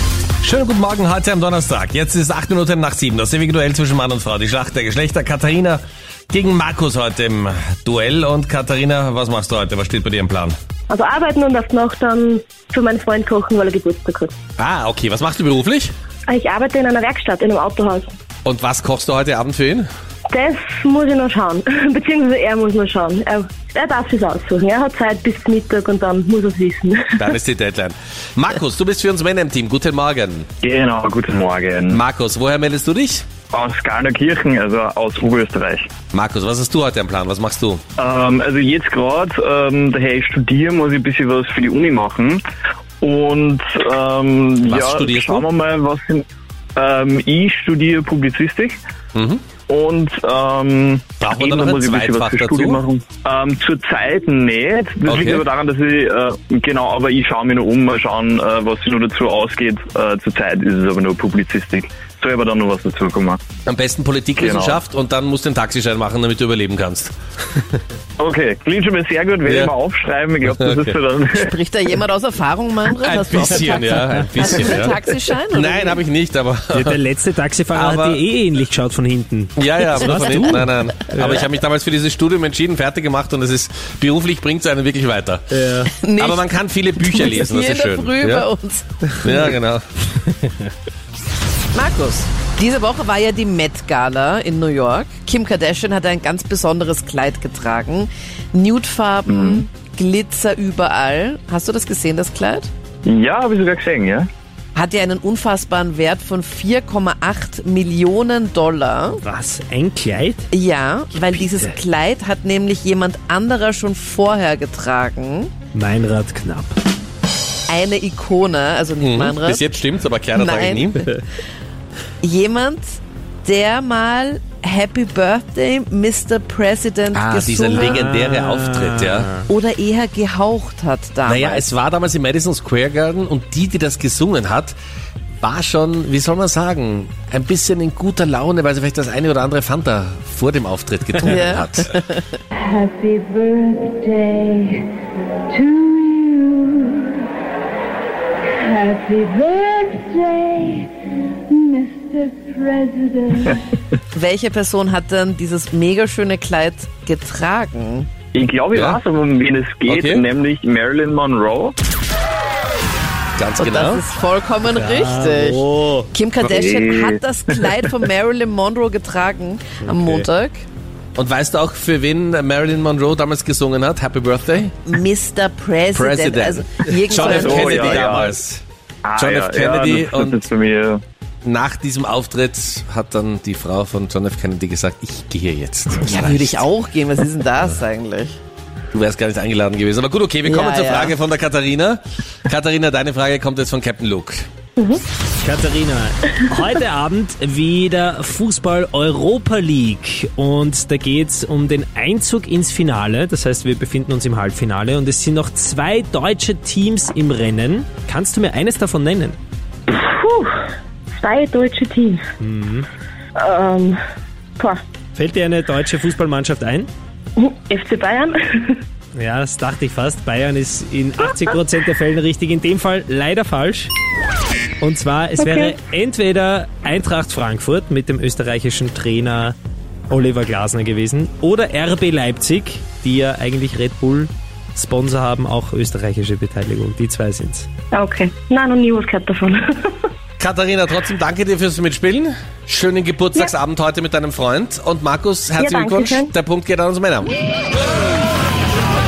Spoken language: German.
Schönen guten Morgen heute am Donnerstag. Jetzt ist 8 Minuten nach 7. Das ewige Duell zwischen Mann und Frau. Die Schlacht der Geschlechter. Katharina gegen Markus heute im Duell. Und Katharina, was machst du heute? Was steht bei dir im Plan? Also arbeiten und auf die Nacht dann für meinen Freund kochen, weil er Geburtstag hat. Ah, Ah, okay. Was machst du beruflich? Ich arbeite in einer Werkstatt, in einem Autohaus. Und was kochst du heute Abend für ihn? Das muss ich noch schauen. Beziehungsweise er muss noch schauen. Er, er darf sich aussuchen. Er hat Zeit bis Mittag und dann muss er es wissen. Dann ist die Deadline. Markus, du bist für uns Männer im Team. Guten Morgen. Genau, guten Morgen. Markus, woher meldest du dich? Aus Garnerkirchen, also aus Oberösterreich. Markus, was hast du heute im Plan? Was machst du? Ähm, also jetzt gerade, ähm, daher ich studiere, muss ich ein bisschen was für die Uni machen. Und ähm, Was ja, studierst schauen wir mal, was... Ähm, ich studiere Publizistik. Und ähm, Braucht man eben, Mhm. da noch dann ein muss ich ein bisschen was Zweitfach für dazu? Studium machen. Ähm, zurzeit nicht. Das Okay. liegt aber daran, dass ich äh, genau, aber ich schaue mich noch um, mal schauen, äh, was sich noch dazu ausgeht. Äh, zurzeit ist es aber nur Publizistik. Soll aber dann noch was dazu kommen. Am besten Politikwissenschaft und dann musst du den Taxischein machen, damit du überleben kannst. Okay, klingt schon mal sehr gut, werde Ja. ich mal aufschreiben. Ich glaube, das Okay. ist so dann. Spricht da jemand aus Erfahrung, Mandra? Ein Hast du auch bisschen, einen Taxi- ja, ein bisschen, Hast du einen ja. Taxischein? oder Nein, wie? habe ich nicht, aber Ja, der letzte Taxifahrer Aber- hat dir eh ähnlich geschaut von hinten. Ja, ja, aber nur von hinten. Nein, nein. Aber ich habe mich damals für dieses Studium entschieden, fertig gemacht und es ist beruflich bringt es einen wirklich weiter. Nicht. Aber man kann viele Bücher lesen, das Hier ist in der schön. Früh bei ja? uns. ja, genau. Markus, diese Woche war ja die Met Gala in New York. Kim Kardashian hat ein ganz besonderes Kleid getragen. Nudefarben, Mhm. Glitzer überall. Hast du das gesehen, das Kleid? ja, habe ich sogar gesehen, ja. Hat ja einen unfassbaren Wert von 4,8 Millionen Dollar. Was? Ein Kleid? Ja, weil dieses Kleid hat nämlich jemand anderer schon vorher getragen. Meinrad Knapp. Eine Ikone, also nicht Meinrad. Mhm. Bis jetzt stimmt's, aber kleiner trage ich nie. Nein. jemand, der mal Happy Birthday, Mr. President Ah, dieser gesungen legendäre Ah. Auftritt, ja. oder eher gehaucht hat damals. Naja, es war damals im Madison Square Garden und die, die das gesungen hat, war schon, wie soll man sagen, ein bisschen in guter Laune, weil sie vielleicht das eine oder andere Fanta vor dem Auftritt getrunken Ja. hat. Happy birthday to you. Happy birthday, Mr. President. Welche Person hat denn dieses mega schöne Kleid getragen? Ich glaube, ich Ja. weiß, um wen es geht, Okay. nämlich Marilyn Monroe. Ganz Und genau. das ist vollkommen richtig. Oh. Kim Kardashian Okay. hat das Kleid von Marilyn Monroe getragen am Montag. Und weißt du auch, für wen Marilyn Monroe damals gesungen hat? Happy Birthday? Mr. President. President. Also irgend so John F. ein- Oh, Kennedy ja, ja. damals. Ah, John F. Kennedy ja, das, und- das ist bei mir. Nach diesem Auftritt hat dann die Frau von John F. Kennedy gesagt, ich gehe jetzt. ja, würde ich auch gehen. Was ist denn das eigentlich? Du wärst gar nicht eingeladen gewesen. Aber gut, okay, wir kommen Ja, zur ja. Frage von der Katharina. Katharina, deine Frage kommt jetzt von Captain Luke. Katharina, heute Abend wieder Fußball Europa League und da geht's um den Einzug ins Finale. Das heißt, wir befinden uns im Halbfinale und es sind noch zwei deutsche Teams im Rennen. Kannst du mir eines davon nennen? Zwei deutsche Teams. Ähm, boah, Fällt dir eine deutsche Fußballmannschaft ein? FC Bayern. Ja, das dachte ich fast. Bayern ist in 80% der Fällen richtig, in dem Fall leider falsch. Und zwar, es wäre entweder Eintracht Frankfurt mit dem österreichischen Trainer Oliver Glasner gewesen oder RB Leipzig, die ja eigentlich Red Bull Sponsor haben, auch österreichische Beteiligung. Die zwei sind's. Ah, okay. Nein, noch nie was gehört davon. Katharina, trotzdem danke dir fürs Mitspielen. Schönen Geburtstagsabend heute mit deinem Freund. Und Markus, herzlichen Ja, danke Glückwunsch. schön. Der Punkt geht an uns Männer.